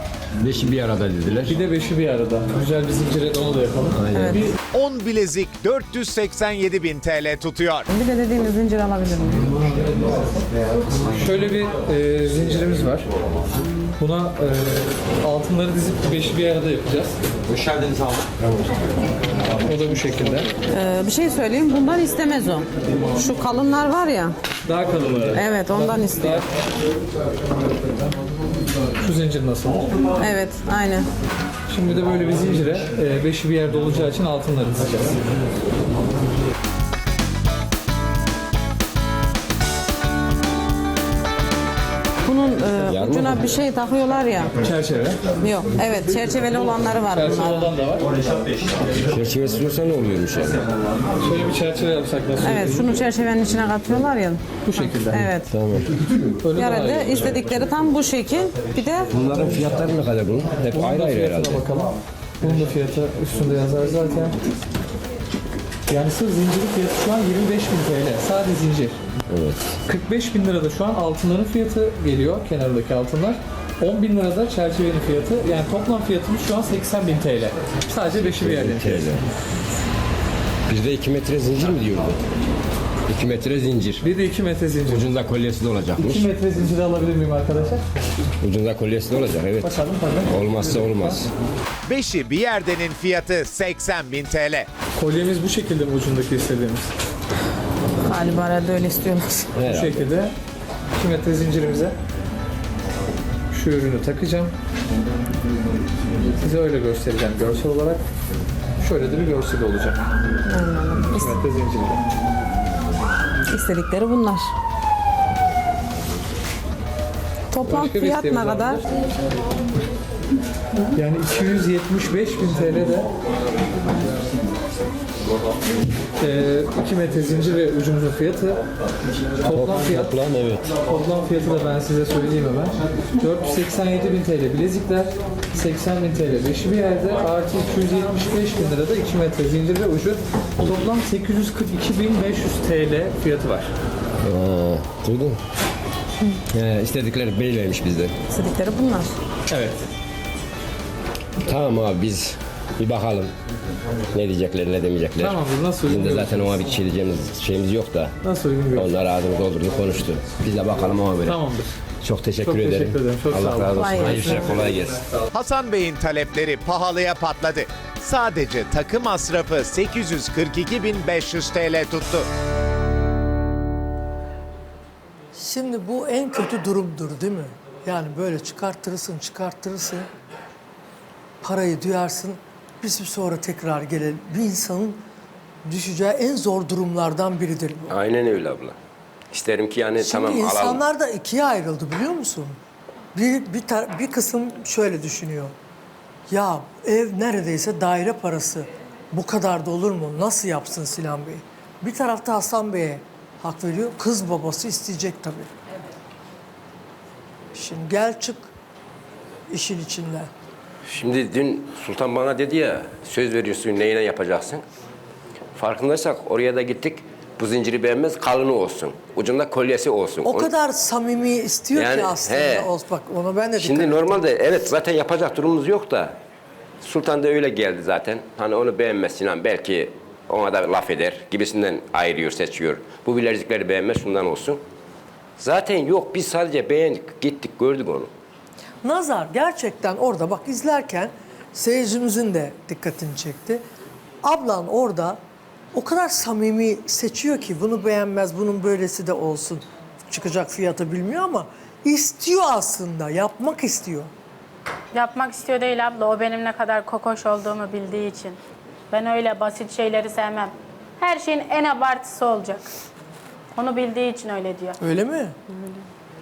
Beşi bir arada dediler. Bir de beşi bir arada. Güzel bir zincire de onu da yapalım. Aynen. Bir 10 bilezik 487 bin TL tutuyor. Bir de dediğimiz zincir alabilir miyim? Şöyle bir e, zincirimiz var. Buna e, altınları dizip beşi bir arada yapacağız. Geldiniz abi. O da bu şekilde. Ee, bir şey söyleyeyim bundan istemez o. Şu kalınlar var ya. Daha kalınları. Evet ondan istiyor. Şu zincir nasıl? Evet aynen. Şimdi de böyle bir zincire e, beşi bir yerde olacağı için altınları dizeceğiz. Bunun e, ucuna bir şey takıyorlar ya. Çerçeve. Yok evet çerçeveli olanları var Çerçeve bunların. olan da var. Çerçevesi olsa ne oluyormuş yani? Şöyle bir çerçeve yapsak nasıl Evet olur? şunu çerçevenin içine katıyorlar ya. Bu şekilde. Evet. Öyle daha iyi Herhalde olur. istedikleri tam bu şekil. Bir de Bunların fiyatları ne kadar bunun? Hep Bunun ayrı ayrı fiyatına herhalde. bakalım. Bunun da fiyatı üstünde yazar zaten. Yani sırf zincirin fiyatı şu an 25 bin TL. Sadece zincir. Evet. 45 bin lirada şu an altınların fiyatı geliyor. Kenardaki altınlar. 10 bin lirada çerçevenin fiyatı. Yani toplam fiyatımız şu an 80 bin TL. Sadece beşi bir yerde. TL. Bizde 2 metre zincir mi diyordu? 2 metre zincir. Bir de 2 metre zincir. Ucunda kolyesi de olacakmış. 2 metre zinciri alabilir miyim arkadaşlar? Ucunda kolyesi de olacak evet. Bakalım tabii. Olmazsa olmaz. Beşi bir yerdenin fiyatı 80 bin TL. Kolyemiz bu şekilde mi ucundaki istediğimiz? Galiba herhalde öyle istiyorlar. Bu şekilde 2 metre zincirimize şu ürünü takacağım. Size öyle göstereceğim görsel olarak. Şöyle de bir görsel olacak. 2 metre zincirle. İstedikleri bunlar. Toplam Başka bir fiyat ne isteğimiz var kadar? Yani 275 bin TL'de e, 2 metre zincir ve ucumuzun fiyatı toplam fiyat Toplam evet. toplam fiyatı da ben size söyleyeyim hemen 487 bin TL bilezikler 80 bin TL beşi bir yerde artı 275 bin lira da 2 metre zincir ve ucu toplam 842 bin 500 TL fiyatı var. Aa, duydun. He, istedikleri belirlemiş bizde. İstedikleri bunlar. Evet. Tamam abi biz bir bakalım. Ne diyecekler ne demeyecekler. Tamamdır, nasıl Bizim de zaten ona bir şey diyeceğimiz şeyimiz yok da. Nasıl uygun görüyorsun? Onlar ağzını doldurdu konuştu. Biz de bakalım ama böyle. Tamamdır. Çok teşekkür Çok ederim. teşekkür ederim, çok sağ Allah olun. razı olsun. Kolay Hayırlı işler kolay gelsin. Hasan Bey'in talepleri pahalıya patladı. Sadece takı masrafı 842.500 TL tuttu. Şimdi bu en kötü durumdur değil mi? Yani böyle çıkarttırırsın, çıkarttırırsın. Parayı duyarsın. Süre sonra tekrar gelelim. Bir insanın düşeceği en zor durumlardan biridir bu. Aynen öyle abla. İsterim ki yani Şimdi tamam alalım. insanlar da ikiye ayrıldı biliyor musun? Bir, bir, tar- bir kısım şöyle düşünüyor. Ya ev neredeyse daire parası. Bu kadar da olur mu? Nasıl yapsın Sinan Bey? Bir tarafta Hasan Bey'e hak veriyor. Kız babası isteyecek tabii. Şimdi gel çık işin içinden. Şimdi dün Sultan bana dedi ya söz veriyorsun neyine yapacaksın. Farkındaysak oraya da gittik. Bu zinciri beğenmez kalını olsun. Ucunda kolyesi olsun. O Onu- kadar samimi istiyor Yani, ki aslında. he. Bak ona ben de dikkat Şimdi ettim. normalde evet zaten yapacak durumumuz yok da Sultan da öyle geldi zaten. Hani onu beğenmez Sinan belki ona da laf eder gibisinden ayırıyor, seçiyor. Bu bilezikleri beğenmez şundan olsun. Zaten yok biz sadece beğendik, gittik, gördük onu. Nazar gerçekten orada bak izlerken seyircimizin de dikkatini çekti. Ablan orada o kadar samimi seçiyor ki bunu beğenmez, bunun böylesi de olsun. Çıkacak fiyatı bilmiyor ama istiyor aslında, yapmak istiyor. Yapmak istiyor değil abla. O benim ne kadar kokoş olduğumu bildiği için. Ben öyle basit şeyleri sevmem. Her şeyin en abartısı olacak. Onu bildiği için öyle diyor. Öyle mi?